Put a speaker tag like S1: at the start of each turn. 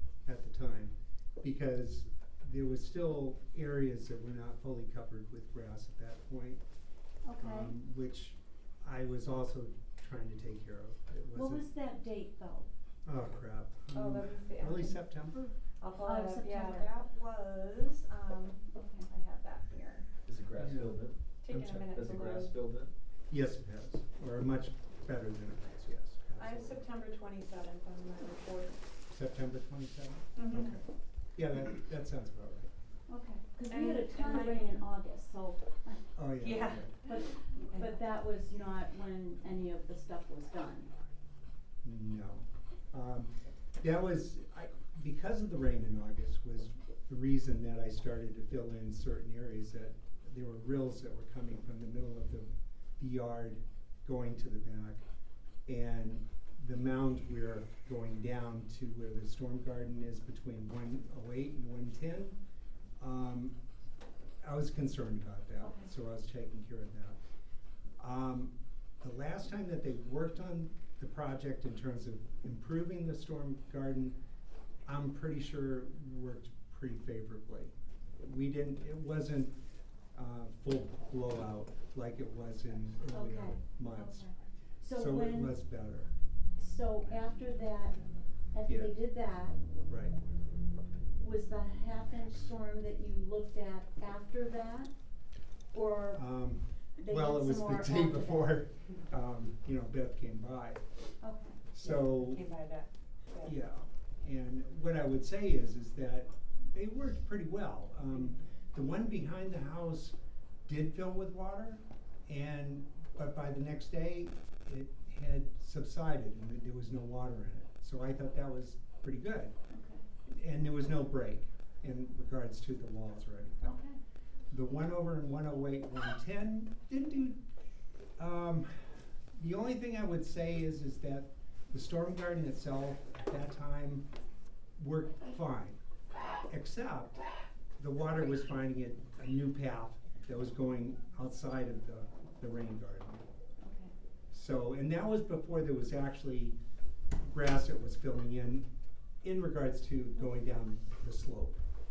S1: at the time, because there was still areas that were not fully covered with grass at that point,
S2: Okay.
S1: um, which I was also trying to take care of. It
S2: What
S1: wasn't-
S2: was that date though?
S1: Oh crap.
S3: Oh, that
S1: Um,
S3: was the Hmm.
S1: early
S3: end.
S1: September.
S3: I'll pull
S2: Oh,
S3: it up. Yeah,
S2: September.
S3: that was, um,
S2: Okay.
S3: I have that here.
S4: Is the grass
S1: Yeah.
S4: filled in?
S1: I'm
S3: Taking a
S1: sorry,
S3: minute to
S4: Has the
S3: load.
S4: grass filled in?
S1: Yes, it has, or much better than it was. Yes.
S3: I have
S1: absolutely.
S3: September twenty-seventh on my report.
S1: September twenty-seventh.
S3: Mhm.
S1: Okay. Yeah, that that sounds about right.
S2: Okay, cause we
S3: And-
S2: had a
S3: and
S2: ton of
S3: my-
S2: rain in August, so,
S1: Oh yeah.
S3: Yeah.
S1: okay.
S2: but, but that was not when any of the stuff was done.
S1: No. Um, that was, I, because of the rain in August was the reason that I started to fill in certain areas that there were rills that were coming from the middle of the, the yard going to the back. And the mound we're going down to where the storm garden is between one oh eight and one ten. Um, I was concerned about that,
S2: Okay.
S1: so I was taking care of that. Um, the last time that they worked on the project in terms of improving the storm garden, I'm pretty sure worked pretty favorably. We didn't, it wasn't, uh, full blowout like it was in earlier
S2: Okay,
S1: months.
S2: okay. So
S1: So it
S2: when-
S1: was better,
S2: So after that, after they
S1: Yeah.
S2: did that,
S1: right.
S2: was the half inch storm that you looked at after that? Or,
S1: Um,
S2: They did
S1: well, it
S2: some
S1: was
S2: more
S1: the
S2: after
S1: day
S2: that.
S1: before, um, you know, Beth came by,
S2: okay,
S1: so.
S3: Came by that.
S1: Yeah, and what I would say is, is that they worked pretty well. Um, the one behind the house did fill with water, and, but by the next day, it had subsided and there was no water in it. So I thought that was pretty good,
S2: okay,
S1: and there was no break in regards to the walls or anything.
S2: okay.
S1: The one over in one oh eight, one ten, didn't do, um, the only thing I would say is, is that the storm garden itself at that time worked fine. Except the water was finding it, a new path that was going outside of the, the rain garden.
S2: Okay,
S1: So, and that was before there was actually grass that was filling in, in regards to going down the slope.